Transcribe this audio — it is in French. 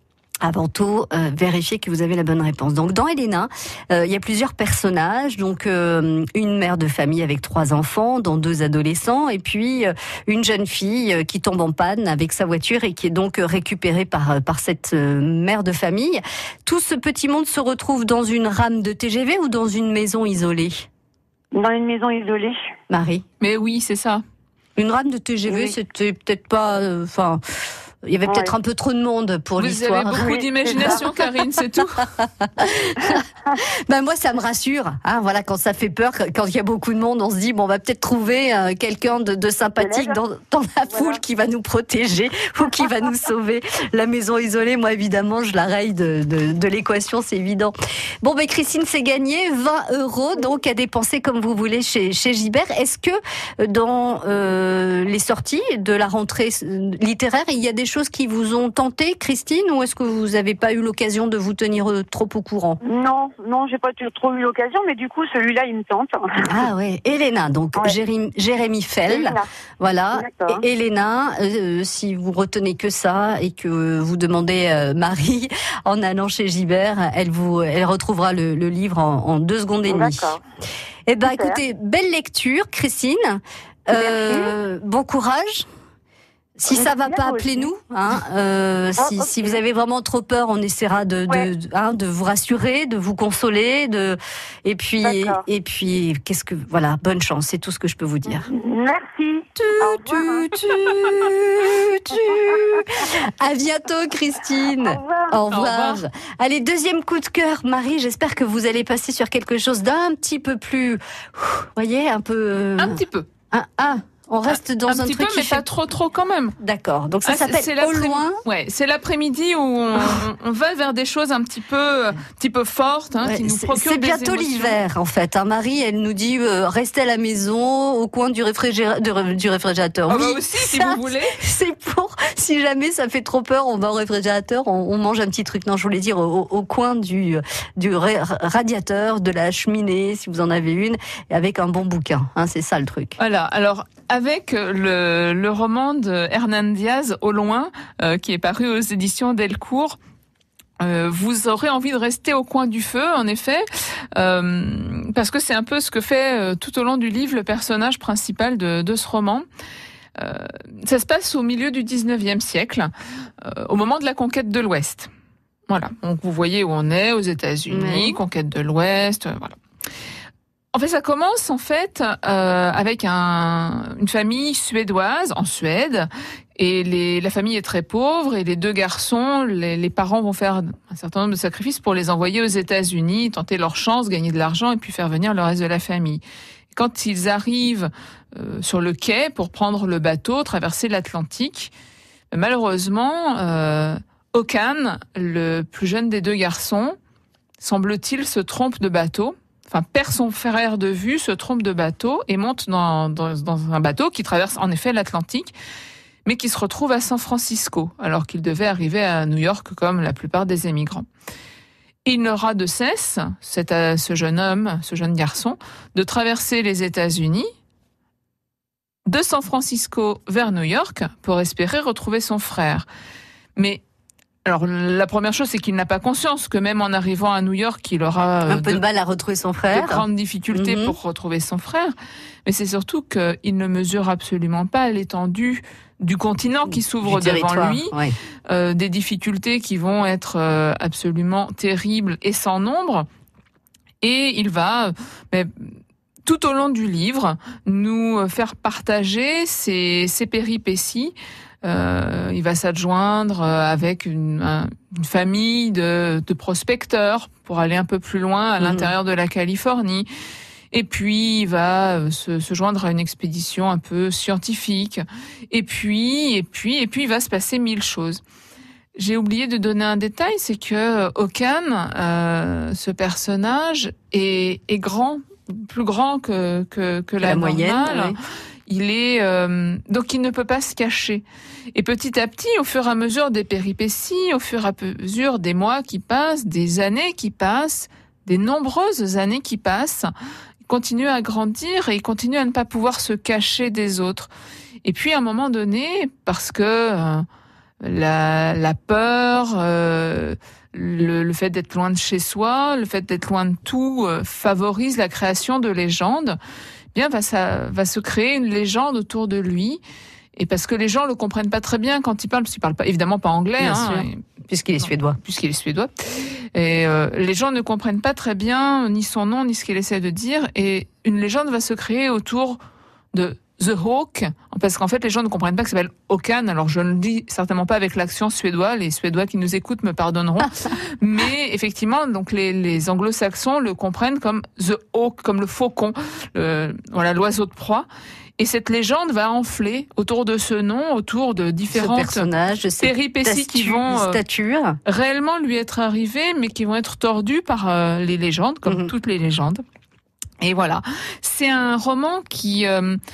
avant tout euh, vérifier que vous avez la bonne réponse. Donc dans Elena, euh, il y a plusieurs personnages, donc euh, une mère de famille avec trois enfants, dont deux adolescents, et puis une jeune fille qui tombe en panne avec sa voiture et qui est donc récupérée par par cette mère de famille. Tout ce petit monde se retrouve dans une rame de TGV ou dans une maison isolée? Dans une maison isolée. Marie. Mais oui, c'est ça. Une rame de TGV, c'était peut-être pas, enfin. Il y avait peut-être un peu trop de monde pour l'histoire. Vous avez beaucoup d'imagination, Karine, c'est tout. ben moi, ça me rassure. Hein, voilà, quand ça fait peur, quand il y a beaucoup de monde, on se dit bon, on va peut-être trouver euh, quelqu'un de, de, sympathique dans, dans, la foule qui va nous protéger ou qui va nous sauver. La maison isolée, moi, évidemment, je la raye de, de, de l'équation, c'est évident. Bon, ben Christine, c'est gagné 20 euros, donc à dépenser comme vous voulez chez, chez Gibert. Est-ce que dans euh, les sorties de la rentrée littéraire, il y a des choses qui vous ont tenté, Christine, ou est-ce que vous n'avez pas eu l'occasion de vous tenir euh, trop au courant? Non, non, j'ai pas trop eu l'occasion, mais du coup, celui-là, il me tente. Ah ouais, Elena, donc Jérémy, Fell, voilà. Et Elena, euh, si vous retenez que ça et que vous demandez euh, Marie en allant chez Gibert, elle vous, elle retrouvera le, livre en, deux secondes et demie. Eh ben, écoutez, belle lecture, Christine. bon courage. Si ça va pas, appelez-nous. Hein, euh, ah, si, si, vous avez vraiment trop peur, on essaiera de, de, hein, de vous rassurer, de vous consoler, de et puis et puis qu'est-ce que voilà, bonne chance, c'est tout ce que je peux vous dire. Merci. Tu, tu, tu, tu. À bientôt, Christine. Au revoir. Au revoir. Allez, deuxième coup de cœur, Marie. J'espère que vous allez passer sur quelque chose d'un petit peu plus, voyez, un peu. Un petit peu. Un, un on reste dans un, un petit peu, qui mais pas trop trop quand même. D'accord. Donc ça ah, s'appelle au loin. Ouais, c'est l'après-midi où on, on, va vers des choses un petit peu, un petit peu fortes, hein, qui nous procurent C'est bientôt l'hiver en fait. Hein, Marie, elle nous dit euh, restez à la maison, au coin du, réfrigérateur. Du réfrigérateur. Ah bah oui, aussi, si vous voulez. C'est pour si jamais ça fait trop peur, on va au réfrigérateur, on, mange un petit truc. Non, je voulais dire au, au coin du du radiateur, de la cheminée, si vous en avez une, avec un bon bouquin. Hein, c'est ça le truc. Voilà. Alors avec le, le roman de Hernan Diaz, Au loin, euh, qui est paru aux éditions Delcourt. Euh, vous aurez envie de rester au coin du feu, en effet, euh, parce que c'est un peu ce que fait tout au long du livre le personnage principal de, de ce roman. Ça se passe au milieu du 19e siècle, au moment de la conquête de l'Ouest. Voilà, donc vous voyez où on est, aux États-Unis, conquête de l'Ouest, voilà. En fait, ça commence en fait euh, avec un, une famille suédoise en Suède et les, la famille est très pauvre et les deux garçons, les, les, parents vont faire un certain nombre de sacrifices pour les envoyer aux États-Unis, tenter leur chance, gagner de l'argent et puis faire venir le reste de la famille. Quand ils arrivent euh, sur le quai pour prendre le bateau, traverser l'Atlantique, malheureusement, euh, Okan, le plus jeune des deux garçons, semble-t-il, se trompe de bateau enfin perd son frère de vue, se trompe de bateau et monte dans, dans, un bateau qui traverse en effet l'Atlantique, mais qui se retrouve à San Francisco, alors qu'il devait arriver à New York comme la plupart des émigrants. Il n'aura de cesse, c'est à ce jeune homme, ce jeune garçon, de traverser les États-Unis, de San Francisco vers New York, pour espérer retrouver son frère. Mais alors la première chose, c'est qu'il n'a pas conscience que même en arrivant à New York, il aura un peu de, mal à retrouver son frère, de grandes difficultés Mhm. pour retrouver son frère. Mais c'est surtout qu'il ne mesure absolument pas l'étendue du continent qui s'ouvre devant lui, Ouais. euh, des difficultés qui vont être euh, absolument terribles et sans nombre. Et il va, euh, mais, tout au long du livre, nous euh, faire partager ses, ses péripéties. Euh, il va s'adjoindre euh, avec une, un- une famille de, de prospecteurs pour aller un peu plus loin à Mhm. l'intérieur de la Californie. Et puis il va euh, se, se joindre à une expédition un peu scientifique. Et puis, et puis, et puis il va se passer mille choses. J'ai oublié de donner un détail, c'est que Okan, euh, ce personnage, est, est grand, plus grand que, que, que la, La moyenne, normale. ouais. Il est euh, donc il ne peut pas se cacher. Et petit à petit, au fur et à mesure des péripéties, au fur et à mesure des mois qui passent, des années qui passent, des nombreuses années qui passent, il continue à grandir et il continue à ne pas pouvoir se cacher des autres. Et puis à un moment donné, parce que euh, la, peur, euh, le, le fait d'être loin de chez soi, le fait d'être loin de tout euh, favorise la création de légendes. Bien, va, ça, va se créer une légende autour de lui. Et parce que les gens le comprennent pas très bien quand il parle, parce qu'il parle pas, évidemment pas anglais, hein, Puisqu'il est suédois. puisqu'il est suédois. Et euh, les gens ne comprennent pas très bien ni son nom ni ce qu'il essaie de dire. Et une légende va se créer autour de The Hawk, parce qu'en fait les gens ne comprennent pas que ça s'appelle Okan. Alors je ne le dis certainement pas avec l'accent suédois. Les Suédois qui nous écoutent me pardonneront. Mais effectivement, donc les, les Anglo-Saxons le comprennent comme The Hawk, comme le faucon, le- voilà l'oiseau de proie. Et cette légende va enfler autour de ce nom, autour de différentes personnage, de cette péripéties qui vont euh, réellement lui être arrivées, mais qui vont être tordues par euh, les légendes, comme Mhm. toutes les légendes. Et voilà, c'est un roman qui euh,